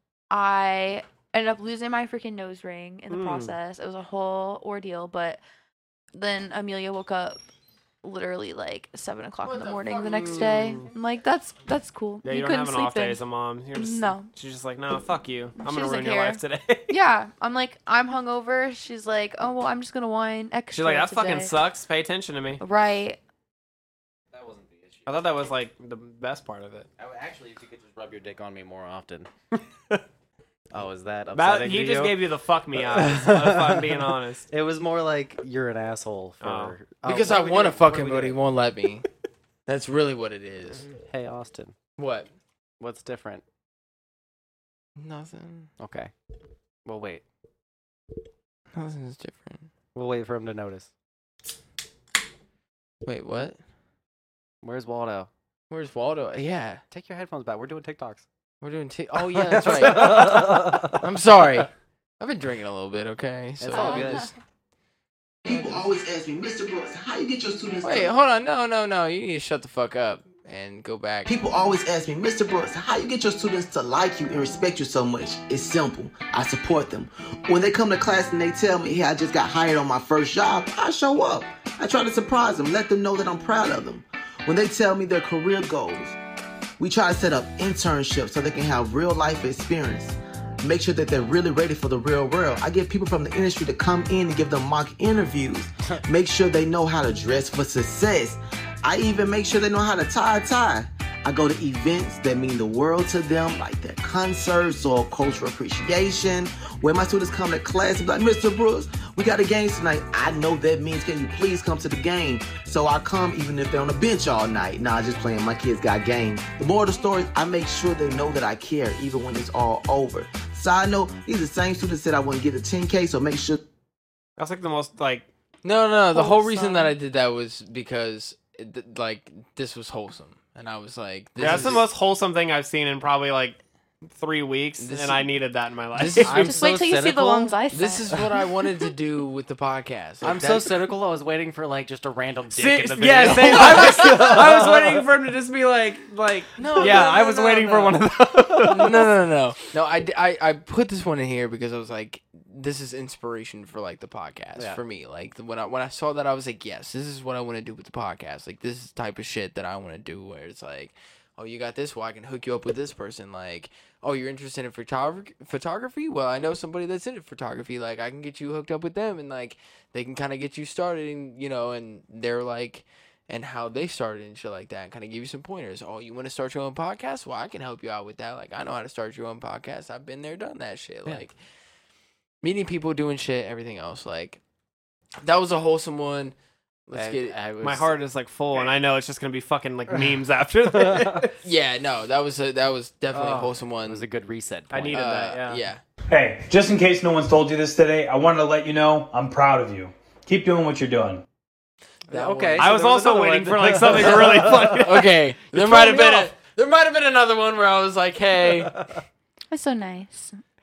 I ended up losing my freaking nose ring in the Mm. process. It was a whole ordeal, but then Amelia woke up literally like seven o'clock in the, morning the next day. I'm like, that's that's cool. Mm. Yeah, you, you, don't couldn't have an sleep off in. day as a mom. You're just, No. She's just like, no, fuck you. I'm gonna doesn't ruin your life today. Yeah, I'm like, I'm hungover. She's like, oh well, I'm just gonna whine extra. She's like, that fucking today." sucks. Pay attention to me. Right. That wasn't the issue. I thought that was like the best part of it. I would- actually, if you could just rub your dick on me more often. oh, is that That, upsetting he to just you? gave you the fuck me eyes. if I'm being honest. It was more like you're an asshole for because I want to fuck him, but he won't let me. That's really what it is. Hey, Austin, What? what's different? Nothing. Okay. We'll wait. Nothing's different. We'll wait for him to notice. Wait, what? Where's Waldo? Where's Waldo? Yeah, Take your headphones back. We're doing TikToks. we're doing. T- oh yeah, that's right. I'm sorry. I've been drinking a little bit. Okay. So It's all good. People always ask me, Mr. Brooks, how you get your students? Wait, to-" hold on. No, no, no. You need to shut the fuck up and go back. People always ask me, Mr. Brooks, how you get your students to like you and respect you so much? It's simple. I support them. When they come to class and they tell me, hey, I just got hired on my first job, I show up. I try to surprise them, let them know that I'm proud of them. When they tell me their career goals, we try to set up internships so they can have real life experience. Make sure that they're really ready for the real world. I get people from the industry to come in and give them mock interviews. Make sure they know how to dress for success. I even make sure they know how to tie a tie. I go to events that mean the world to them, like their concerts or cultural appreciation. When my students come to class and be like, Mr. Brooks, we got a game tonight. I know that means can you please come to the game? So I come even if they're on the bench all night. Nah, just playing. My kids got game. The moral of the story, is I make sure they know that I care even when it's all over. Side note, these are the same students that I want to get to 10K, so make sure That's like the most like No, no, the whole reason that I did that was because, it, th- like, this was wholesome, and I was like, this yeah, that's is, the most wholesome thing I've seen in probably like three weeks, This and is- I needed that in my life. This is, I'm Just so wait till you see the cynical. ones I sent. This is what I wanted to do with the podcast. I'm Like, so that- cynical. I was waiting for like just a random dick See- in the video. yeah, same. I was, I was waiting for him to just be like, like, No, yeah, no, I no, was no, waiting for no. one of those. no, no, no, no. No, I, d- I- I put this one in here because I was like, this is inspiration for like the podcast Yeah. for me. Like the- when I when I saw that, I was like, yes, this is what I want to do with the podcast. Like this is the type of shit that I want to do. Where it's like, oh, you got this. Well, I can hook you up with this person. Like, oh, you're interested in photography? Photography? Well, I know somebody that's into photography. Like, I can get you hooked up with them, and like they can kind of get you started. And you know, and they're like and how they started and shit like that and kind of give you some pointers. Oh, you want to start your own podcast? Well, I can help you out with that. Like, I know how to start your own podcast. I've been there, done that shit. Like, meeting people, doing shit, everything else. Like, that was a wholesome one. Let's I- get it. I was, my heart is like full, and I know it's just gonna be fucking like memes after that. yeah, no, that was a, that was definitely Oh, a wholesome one. It was a good reset. I Point. needed that. Uh, Yeah. yeah. Hey, just in case no one's told you this today, I wanted to let you know I'm proud of you. Keep doing what you're doing. That Okay. one- I was there was also another waiting one. for like something really funny. okay. There might have me been a, off. there might have been another one where I was like, hey, That's so nice.